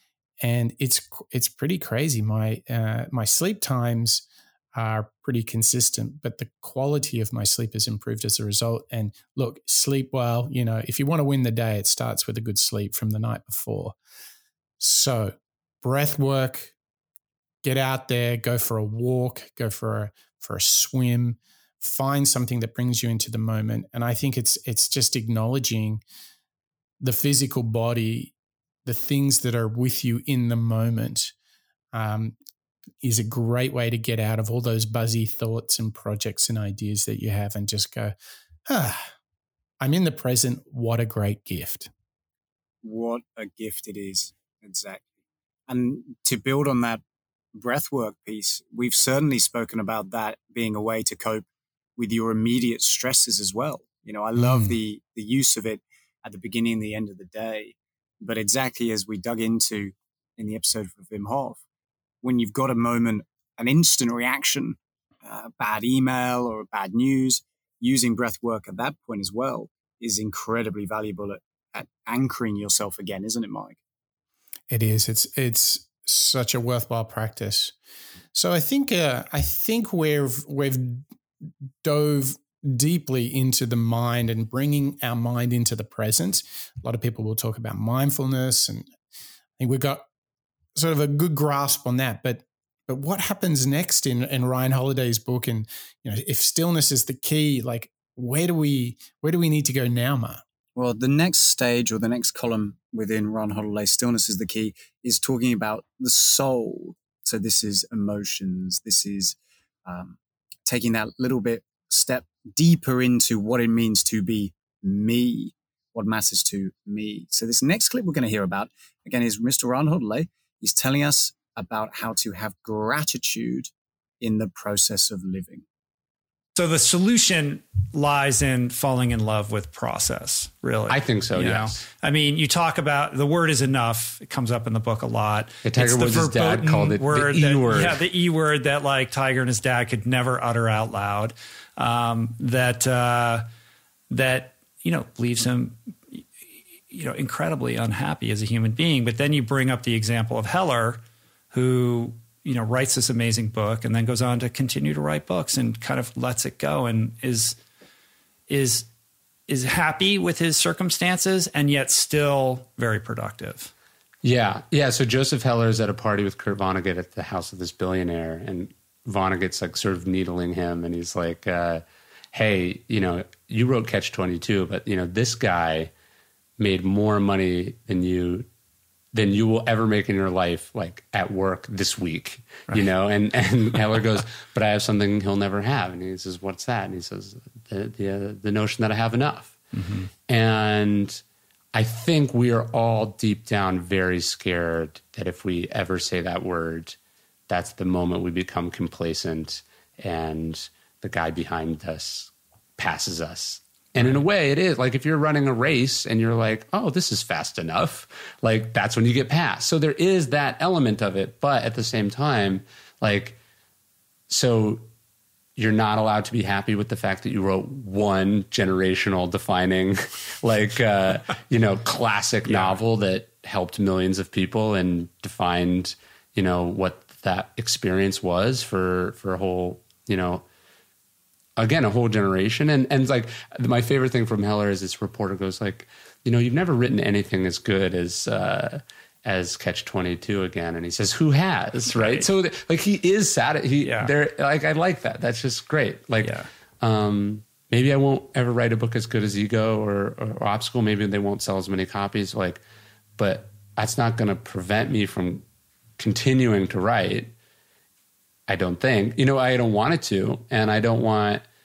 and it's it's pretty crazy. My uh, my sleep times are pretty consistent, but the quality of my sleep has improved as a result. And look, sleep well. You know, if you want to win the day, it starts with a good sleep from the night before. So, breath work, get out there, go for a walk, go for a for a swim, find something that brings you into the moment. And I think it's it's just acknowledging the physical body, the things that are with you in the moment. Um, is a great way to get out of all those buzzy thoughts and projects and ideas that you have and just go, ah, I'm in the present. What a great gift. What a gift it is. Exactly. And to build on that breathwork piece, we've certainly spoken about that being a way to cope with your immediate stresses as well. You know, I love mm. the the use of it at the beginning and the end of the day. But exactly as we dug into in the episode of Wim Hof, when you've got a moment, an instant reaction, uh, bad email or bad news, using breath work at that point as well is incredibly valuable at, at anchoring yourself again, isn't it, Mike? It is. It's it's such a worthwhile practice. So I think uh, I think we've we've dove deeply into the mind and bringing our mind into the present. A lot of people will talk about mindfulness, and I think we've got sort of a good grasp on that. But but what happens next in, in Ryan Holiday's book? And you know, if stillness is the key, like where do we where do we need to go now, Mark? Well, the next stage or the next column within Ryan Holiday, stillness is the key, is talking about the soul. So this is emotions. This is um, taking that little bit step deeper into what it means to be me, what matters to me. So this next clip we're going to hear about again is Mr. Ryan Holiday He's telling us about how to have gratitude in the process of living. So the solution lies in falling in love with process, really. I think so, you yes. Know? I mean, you talk about the word is enough. It comes up in the book a lot. Yeah, Tiger Woods' dad called it word the E that, word. Yeah, the E word that like Tiger and his dad could never utter out loud. Um, that uh, that you know leaves him you know incredibly unhappy as a human being. But then you bring up the example of Heller, who you know writes this amazing book and then goes on to continue to write books and kind of lets it go and is is is happy with his circumstances and yet still very productive. Yeah, yeah. So Joseph Heller is at a party with Kurt Vonnegut at the house of this billionaire, and Vonnegut's like sort of needling him, and he's like, uh, "Hey, you know, you wrote Catch Twenty Two, but you know, this guy made more money than you than you will ever make in your life, like at work this week, right. you know. And and Heller goes, but I have something he'll never have, and he says, "What's that?" And he says, "The the, uh, the notion that I have enough." Mm-hmm. And I think we are all deep down very scared that if we ever say that word, that's the moment we become complacent, and the guy behind us passes us and in a way, it is like if you're running a race and you're like, oh, this is fast enough, like that's when you get past. So there is that element of it. But at the same time, like, so you're not allowed to be happy with the fact that you wrote one generational defining, like, uh, you know, classic yeah. novel that helped millions of people and defined, you know, what that experience was for, for a whole, you know, again a whole generation. And and like my favorite thing from heller is this reporter goes like you know you've never written anything as good as uh as catch 22 again. And he says who has? Right, right. so like he is sad. He yeah. there like i like that. That's just great. Like yeah. um maybe i won't ever write a book as good as ego or, or obstacle. Maybe they won't sell as many copies. Like but that's not going to prevent me from continuing to write I don't think. You know, I don't want it to, and I don't want.